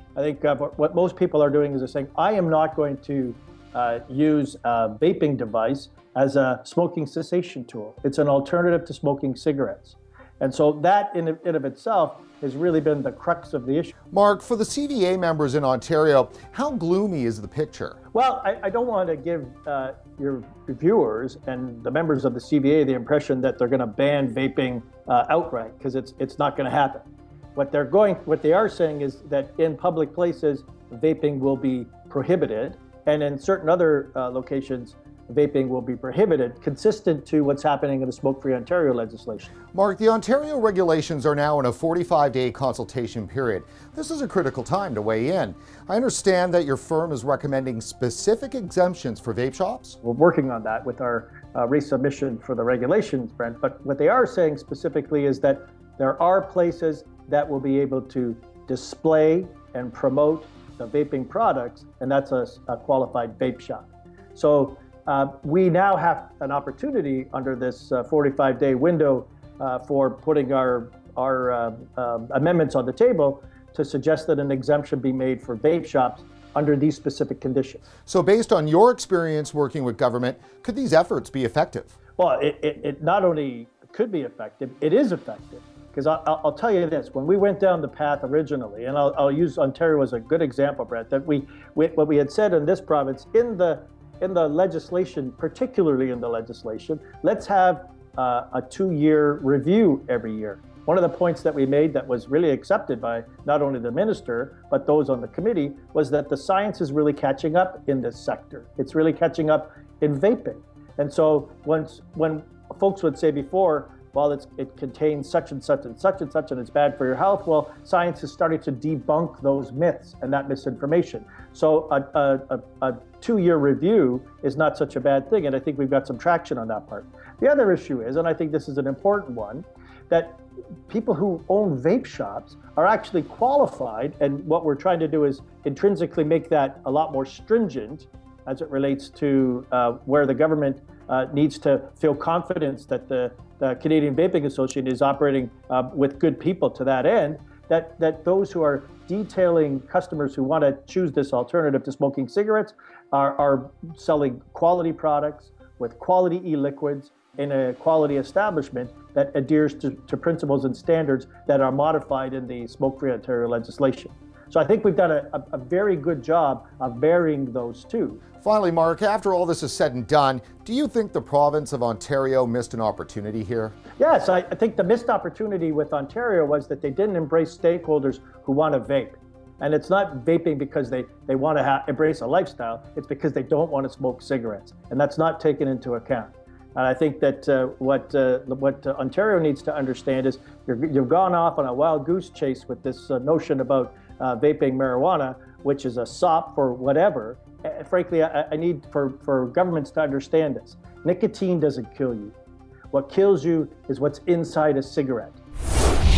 I think uh, what most people are doing is they're saying, I am not going to uh, use a vaping device as a smoking cessation tool. It's an alternative to smoking cigarettes. And so that in, in of itself has really been the crux of the issue. Mark, for the CVA members in Ontario, how gloomy is the picture? Well, I, I don't want to give uh, your viewers and the members of the CVA the impression that they're going to ban vaping uh, outright because it's it's not going to happen. What they're going, what they are saying is that in public places, vaping will be prohibited, and in certain other uh, locations, vaping will be prohibited, consistent to what's happening in the Smoke Free Ontario legislation. Mark, the Ontario regulations are now in a 45 day consultation period. This is a critical time to weigh in. I understand that your firm is recommending specific exemptions for vape shops. We're working on that with our uh, resubmission for the regulations, Brent. But what they are saying specifically is that there are places that will be able to display and promote the vaping products, and that's a, a qualified vape shop. So uh, we now have an opportunity under this 45-day uh, window uh, for putting our, our amendments on the table to suggest that an exemption be made for vape shops under these specific conditions. So based on your experience working with government, could these efforts be effective? Well, it, it, it not only could be effective, it is effective. Because I'll, I'll, tell you this, when we went down the path originally, and I'll, I'll use Ontario as a good example, Brett, that we, we, what we had said in this province, in the in the legislation, particularly in the legislation, let's have uh, a two year review every year. One of the points that we made that was really accepted by not only the minister, but those on the committee, was that the science is really catching up in this sector. It's really catching up in vaping. And so once, when folks would say before, well, it contains such and such and such and such, and it's bad for your health. Well, science is starting to debunk those myths and that misinformation. So a, a, a, two-year review is not such a bad thing, and I think we've got some traction on that part. The other issue is, and I think this is an important one, that people who own vape shops are actually qualified, and what we're trying to do is intrinsically make that a lot more stringent as it relates to uh, where the government uh, needs to feel confidence that the, the Canadian Vaping Association is operating uh, with good people to that end, that, that those who are detailing customers who want to choose this alternative to smoking cigarettes are, are selling quality products with quality e-liquids in a quality establishment that adheres to, to principles and standards that are modified in the Smoke-Free Ontario legislation. So I think we've done a, a, very good job of varying those two. Finally, Mark, after all this is said and done, do you think the province of Ontario missed an opportunity here? Yes, I, I think the missed opportunity with Ontario was that they didn't embrace stakeholders who want to vape. And it's not vaping because they, they want to ha- embrace a lifestyle, it's because they don't want to smoke cigarettes. And that's not taken into account. And I think that uh, what uh, what uh, Ontario needs to understand is you have gone off on a wild goose chase with this uh, notion about uh, vaping marijuana, which is a sop for whatever. frankly, I, I need for, for governments to understand this. Nicotine doesn't kill you. What kills you is what's inside a cigarette.